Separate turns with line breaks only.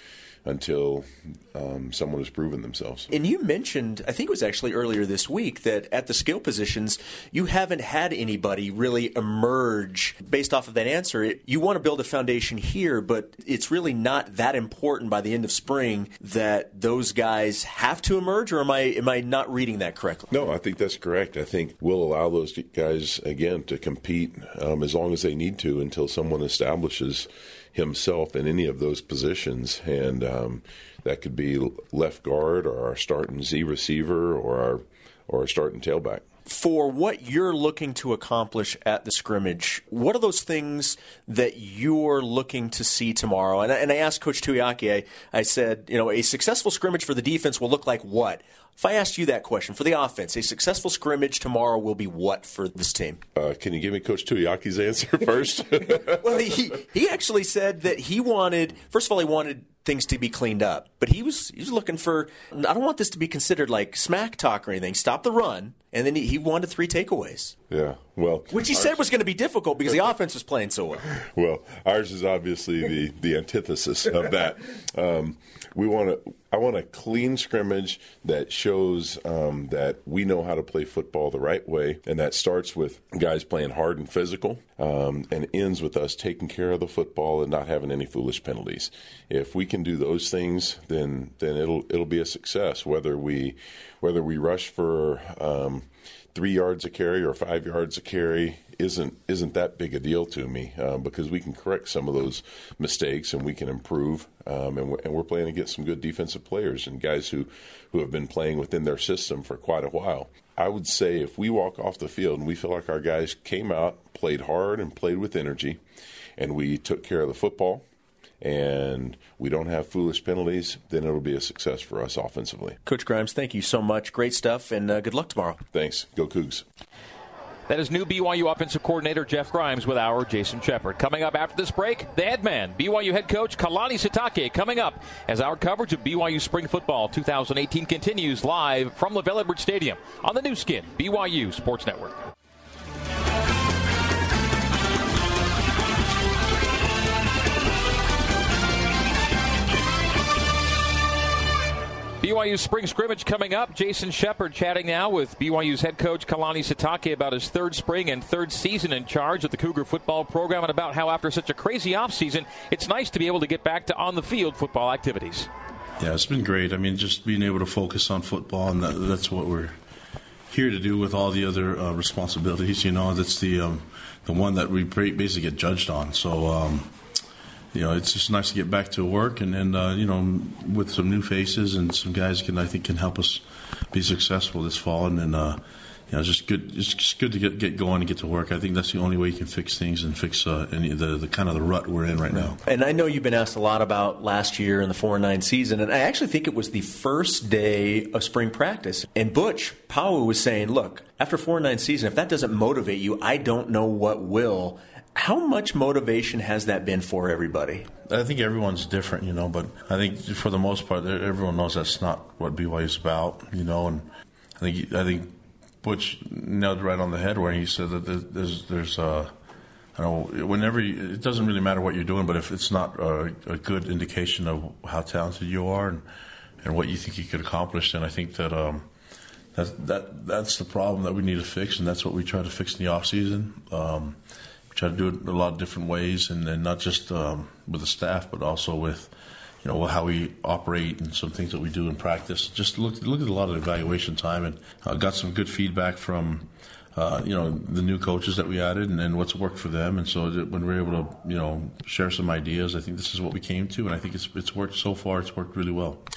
until um, someone has proven themselves.
And you mentioned, I think it was actually earlier this week, that at the skill positions, you haven't had anybody really emerge based off of that answer. you want to build a foundation here, but it's really not that important by the end of spring that those guys have to emerge, or am I, am I not reading that correctly?
No, I think that's correct. I think we'll allow those guys, again, to compete um, as long as they need to until someone establishes himself in any of those positions, and um, that could be left guard or our starting Z receiver or our or our starting tailback.
For what you're looking to accomplish at the scrimmage, what are those things that you're looking to see tomorrow? And I, and I asked Coach Tuiaki, I, I said, you know, a successful scrimmage for the defense will look like what? If I asked you that question for the offense, a successful scrimmage tomorrow will be what for this team?
Uh, can you give me Coach Tuiaki's answer first?
well, he he actually said that he wanted. First of all, he wanted things to be cleaned up, but he was he was looking for. I don't want this to be considered like smack talk or anything. Stop the run, and then he, he wanted three takeaways.
Yeah, well,
which he ours, said was going to be difficult because the offense was playing so well.
Well, ours is obviously the the antithesis of that. Um, we want to. I want a clean scrimmage that shows um, that we know how to play football the right way, and that starts with guys playing hard and physical, um, and ends with us taking care of the football and not having any foolish penalties. If we can do those things, then then it'll it'll be a success. Whether we whether we rush for um, three yards a carry or five yards a carry isn't isn't that big a deal to me uh, because we can correct some of those mistakes and we can improve um, and, we're, and, we're, playing against some good defensive players and guys who who have been playing within their system for quite a while. I would say if we walk off the field and we feel like our guys came out, played hard, and played with energy, and we took care of the football and we don't have foolish penalties, then it'll be a success for us offensively.
Coach Grimes, thank you so much. Great stuff, and uh, good luck tomorrow.
Thanks. Go Cougs.
That is new BYU offensive coordinator Jeff Grimes with our Jason Shepard. Coming up after this break, the headman, BYU head coach Kalani Sitake, coming up as our coverage of BYU Spring Football 2018 continues live from LaVell Edwards Stadium on the Nu Skin, BYU Sports Network. BYU spring scrimmage coming up. Jason Shepard chatting now with BYU's head coach Kalani Sitake about his third spring and third season in charge of the Cougar football program and about how after such a crazy offseason, it's nice to be able to get back to on the field football activities.
Yeah, it's been great. I mean, just being able to focus on football, and that, that's what we're here to do with all the other uh, responsibilities. You know, that's the um, the one that we basically get judged on. So, um, you know, it's just nice to get back to work, and, and uh, you know, with some new faces and some guys can I think can help us be successful this fall, and then. Uh, you know, it's just good. It's just good to get get going and get to work. I think that's the only way you can fix things and fix uh, any the the kind of the rut we're in right now.
And I know you've been asked a lot about last year and the four and nine season, and I actually think it was the first day of spring practice. And Butch Pau'u was saying, "Look, after four and nine season, if that doesn't motivate you, I don't know what will." How much motivation has that been for everybody?
I think everyone's different, you know, but I think for the most part, everyone knows that's not what BYU is about, you know, and I think I think Butch nailed right on the head where he said that there's there's uh, I don't know whenever you, it doesn't really matter what you're doing, but if it's not a, a, good indication of how talented you are and and what you think you could accomplish, then I think that um, that that that's the problem that we need to fix, and that's what we try to fix in the off season. Um, try to do it a lot of different ways, and, and not just um, with the staff, but also with you know how we operate and some things that we do in practice. Just look look at a lot of evaluation time and uh, got some good feedback from. Uh, you know the new coaches that we added and, and, what's worked for them, and so when we're able to you know share some ideas, I think this is what we came to, and I think it's it's worked so far. It's worked really well.